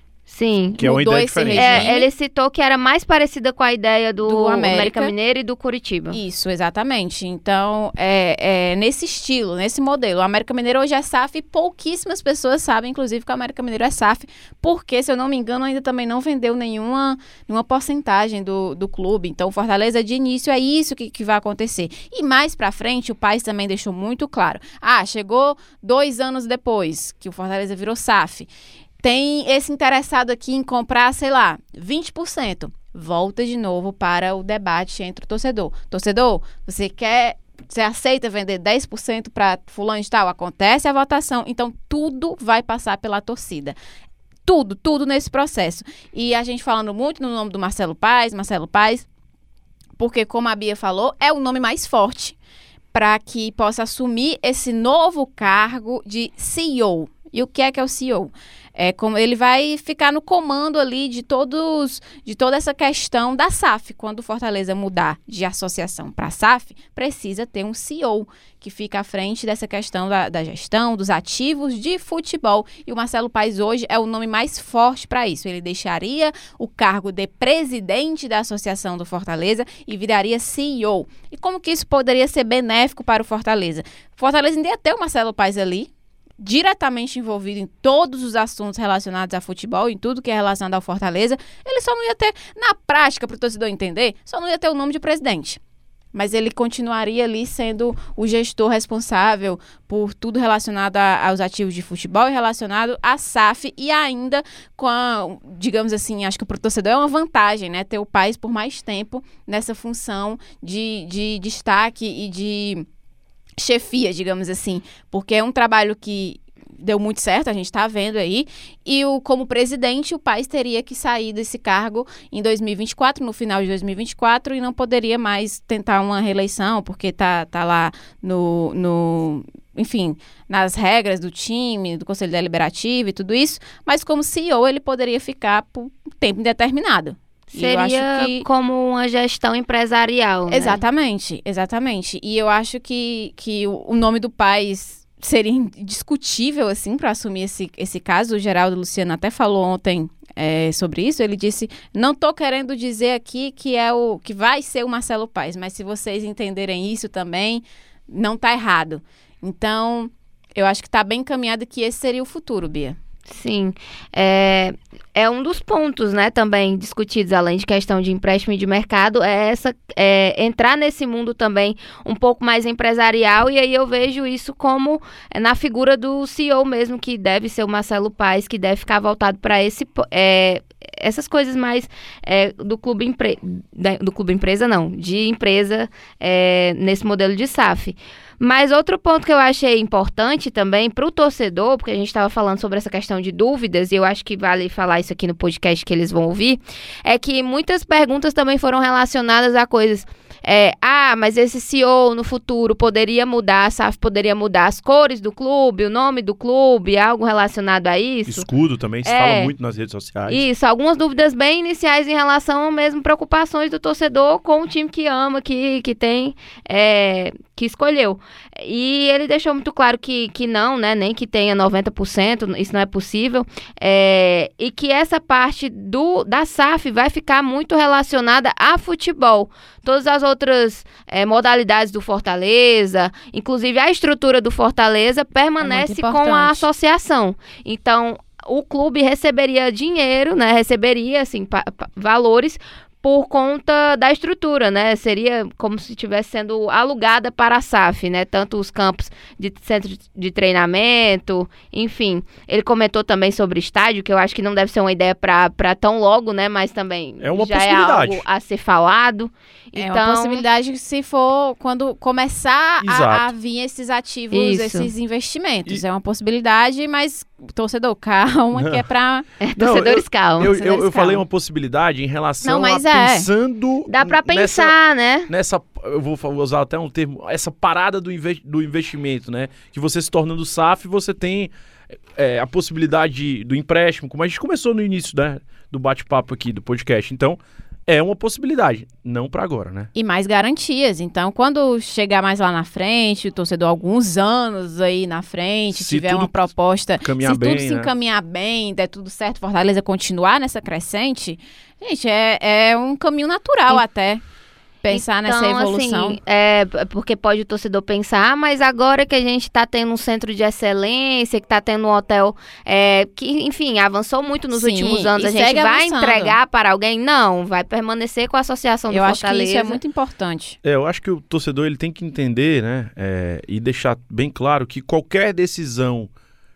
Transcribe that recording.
Sim. Que é uma ideia diferente. É, ele citou que era mais parecida com a ideia do, Do América. América. Mineiro e do Curitiba. Isso, exatamente. Então, é, é nesse estilo, nesse modelo. O América Mineiro hoje é SAF e pouquíssimas pessoas sabem, inclusive, que o América Mineiro é SAF, porque, se eu não me engano, ainda também não vendeu nenhuma, nenhuma porcentagem do, do clube. Então, o Fortaleza, de início, é isso que, que vai acontecer. E mais pra frente, o Paes também deixou muito claro. Ah, chegou dois anos depois que o Fortaleza virou SAF. Tem esse interessado aqui em comprar, sei lá, 20%. Volta de novo para o debate entre o torcedor. Torcedor, você quer. Você aceita vender 10% para fulano de tal? Acontece a votação. Então, tudo vai passar pela torcida. Tudo, tudo nesse processo. E a gente falando muito no nome do Marcelo Paes, Marcelo Paes, porque, como a Bia falou, é o nome mais forte para que possa assumir esse novo cargo de CEO. E o que é que é o CEO? É como ele vai ficar no comando ali de todos, de toda essa questão da SAF. Quando o Fortaleza mudar de associação para SAF, precisa ter um CEO que fica à frente dessa questão da, da gestão, dos ativos de futebol. E o Marcelo Paes hoje é o nome mais forte para isso. Ele deixaria o cargo de presidente da associação do Fortaleza e viraria CEO. E como que isso poderia ser benéfico para o Fortaleza? Fortaleza ainda ia ter o Marcelo Paes ali, diretamente envolvido em todos os assuntos relacionados a futebol, em tudo que é relacionado ao Fortaleza, ele só não ia ter, na prática, para o torcedor entender, só não ia ter o nome de presidente. Mas ele continuaria ali sendo o gestor responsável por tudo relacionado a- aos ativos de futebol e relacionado à SAF e ainda com a, digamos assim, acho que para o torcedor é uma vantagem, né? Ter o país por mais tempo nessa função de, de destaque e de chefia, digamos assim, porque é um trabalho que deu muito certo, a gente está vendo aí. E o, como presidente, o Paes teria que sair desse cargo em 2024, no final de 2024, e não poderia mais tentar uma reeleição, porque tá, tá lá no, no enfim, nas regras do time, do Conselho Deliberativo e tudo isso, mas como CEO ele poderia ficar por tempo indeterminado. Seria que... como uma gestão empresarial. Né? Exatamente, exatamente. E eu acho que, que o nome do país seria indiscutível, assim, para assumir esse, esse caso. O Geraldo Luciano até falou ontem é, sobre isso. Ele disse: não estou querendo dizer aqui que é o que vai ser o Marcelo Paes, mas se vocês entenderem isso também, não está errado. Então, eu acho que está bem encaminhado que esse seria o futuro, Bia. Sim, é, é um dos pontos, né, também discutidos, além de questão de empréstimo e de mercado, é essa é, entrar nesse mundo também um pouco mais empresarial, e aí eu vejo isso como é, na figura do CEO mesmo, que deve ser o Marcelo Paes, que deve ficar voltado para esse é, essas coisas mais é, do clube empre, do clube empresa não, de empresa é, nesse modelo de SAF. Mas outro ponto que eu achei importante também para o torcedor, porque a gente estava falando sobre essa questão de dúvidas, e eu acho que vale falar isso aqui no podcast que eles vão ouvir, é que muitas perguntas também foram relacionadas a coisas é, ah, mas esse CEO no futuro poderia mudar, a SAF poderia mudar as cores do clube, o nome do clube, algo relacionado a isso. Escudo também, se é, fala muito nas redes sociais. Isso, algumas dúvidas bem iniciais em relação a mesmo preocupações do torcedor com o time que ama, que, que tem, é, que escolheu. E ele deixou muito claro que, que não, né, nem que tenha 90%, isso não é possível, é, e que essa parte do, da SAF vai ficar muito relacionada a futebol. Todas as outras é, modalidades do Fortaleza, inclusive a estrutura do Fortaleza, permanece é com a associação. Então, o clube receberia dinheiro, né? Receberia assim valores por conta da estrutura, né? Seria como se estivesse sendo alugada para a SAF, né? Tanto os campos de centro de treinamento, enfim. Ele comentou também sobre estádio, que eu acho que não deve ser uma ideia para tão logo, né? Mas também é uma já possibilidade. é algo a ser falado. É então... uma possibilidade se for quando começar a, a, vir esses ativos, Isso. esses investimentos. E... É uma possibilidade, mas torcedor, calma, que é pra. É, torcedores, eu, calma. Eu, eu, eu, falei uma possibilidade em relação Não, mas a é. pensando. Dá pra pensar, nessa, né? Nessa. Eu vou usar até um termo. Essa parada do, inve do investimento, né? Que você se tornando SAF, você tem. É, a possibilidade do empréstimo, como a gente começou no início né, do bate-papo aqui do podcast. Então, é uma possibilidade, não para agora, né? E mais garantias. Então, quando chegar mais lá na frente, o torcedor alguns anos aí na frente, se tiver uma proposta, se bem, tudo se né? encaminhar bem, der tudo certo, Fortaleza continuar nessa crescente, gente, é, é um caminho natural e... até pensar então, nessa evolução. Assim, é, porque pode o torcedor pensar, ah, mas agora que a gente está tendo um centro de excelência, que está tendo um hotel é, que, enfim, avançou muito nos Sim, últimos anos, a gente vai avançando. entregar para alguém? Não, vai permanecer com a associação do eu Fortaleza. Eu acho que isso é muito importante. É, eu acho que o torcedor ele tem que entender, né, é, e deixar bem claro que qualquer decisão